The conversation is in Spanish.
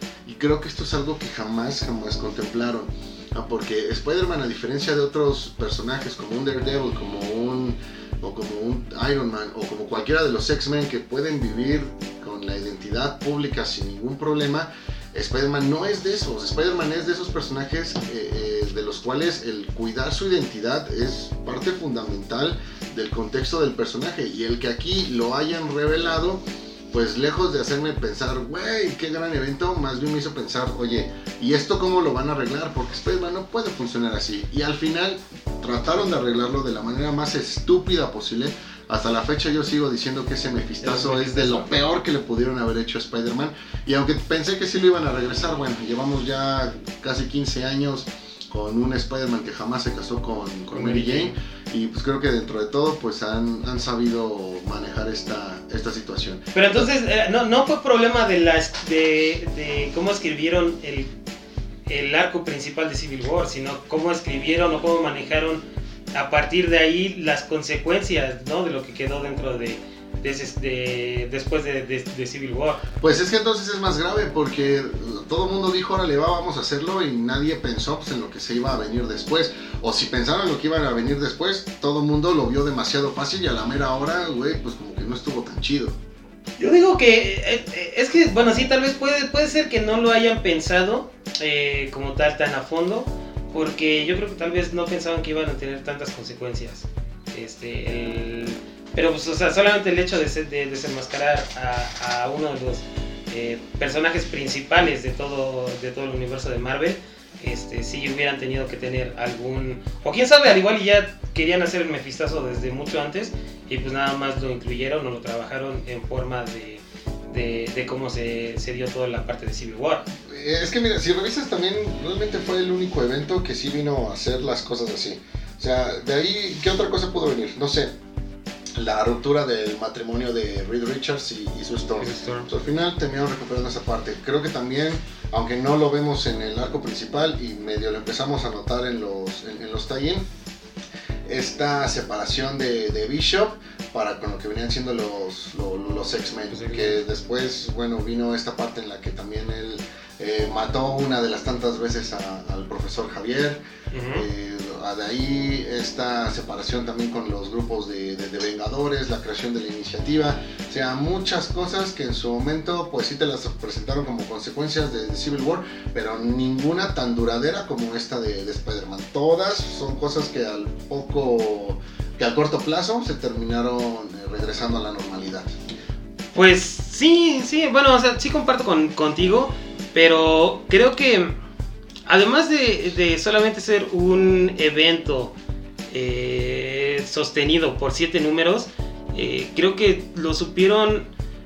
Y creo que esto es algo que jamás, jamás contemplaron. Ah, porque Spider-Man, a diferencia de otros personajes como un Daredevil, como un, o como un Iron Man, o como cualquiera de los X-Men que pueden vivir la identidad pública sin ningún problema, Spider-Man no es de esos. Spider-Man es de esos personajes eh, eh, de los cuales el cuidar su identidad es parte fundamental del contexto del personaje. Y el que aquí lo hayan revelado, pues lejos de hacerme pensar, güey, qué gran evento, más bien me hizo pensar, oye, ¿y esto cómo lo van a arreglar? Porque Spider-Man no puede funcionar así. Y al final trataron de arreglarlo de la manera más estúpida posible hasta la fecha yo sigo diciendo que ese mefistazo es de lo peor que le pudieron haber hecho a Spider-Man. Y aunque pensé que sí lo iban a regresar, bueno, llevamos ya casi 15 años con un Spider-Man que jamás se casó con, con Mary Jane y pues creo que dentro de todo pues han, han sabido manejar esta, esta situación. Pero entonces eh, no, no fue problema de, las, de, de cómo escribieron el, el arco principal de Civil War, sino cómo escribieron o cómo manejaron a partir de ahí las consecuencias ¿no? de lo que quedó dentro de, de, después de, Civil War. Pues es que entonces es más grave porque todo el mundo dijo, órale, va, vamos a hacerlo y nadie pensó pues, en lo que se iba a venir después. O si pensaron en lo que iba a venir después, todo el mundo lo vio demasiado fácil y a la mera hora, güey, pues como que no estuvo tan chido. Yo digo que eh, eh, es que, bueno, sí, tal vez puede, puede ser que no lo hayan pensado eh, como tal tan a fondo porque yo creo que tal vez no pensaban que iban a tener tantas consecuencias. Este, pero pues, o sea, solamente el hecho de, de desenmascarar a, uno de los eh, personajes principales de todo, de todo el universo de Marvel, este, sí hubieran tenido que tener algún... O quién sabe, al igual ya querían hacer el mefistazo desde mucho antes y pues nada más lo incluyeron o lo trabajaron en forma de de, cómo se, se, dio toda la parte de Civil War. Eh, es que mira, si revisas también, realmente fue el único evento que sí vino a hacer las cosas así. O sea, de ahí, ¿qué otra cosa pudo venir? No sé, la ruptura del matrimonio de Reed Richards y, su Storm. al final terminaron recuperando esa parte. Creo que también, aunque no lo vemos en el arco principal y medio lo empezamos a notar en los, en, los tie esta separación de, de Bishop para con lo que venían siendo los, los, los X-Men. Los X-Men. Que después, bueno, vino esta parte en la que también él eh, mató una de las tantas veces a- al profesor Javier. Ujú. Eh, de ahí esta separación también con los grupos de, Vengadores, la creación de la iniciativa, o sea, muchas cosas que en su momento pues sí te las presentaron como consecuencias de, Civil War, pero ninguna tan duradera como esta de, de Spider-Man. Todas son cosas que al poco, que al corto plazo se terminaron eh, regresando a la normalidad. Pues sí, sí, bueno, o sea, sí comparto con, contigo, pero creo que además de, de solamente ser un evento eh, sostenido por siete números, eh, creo que lo supieron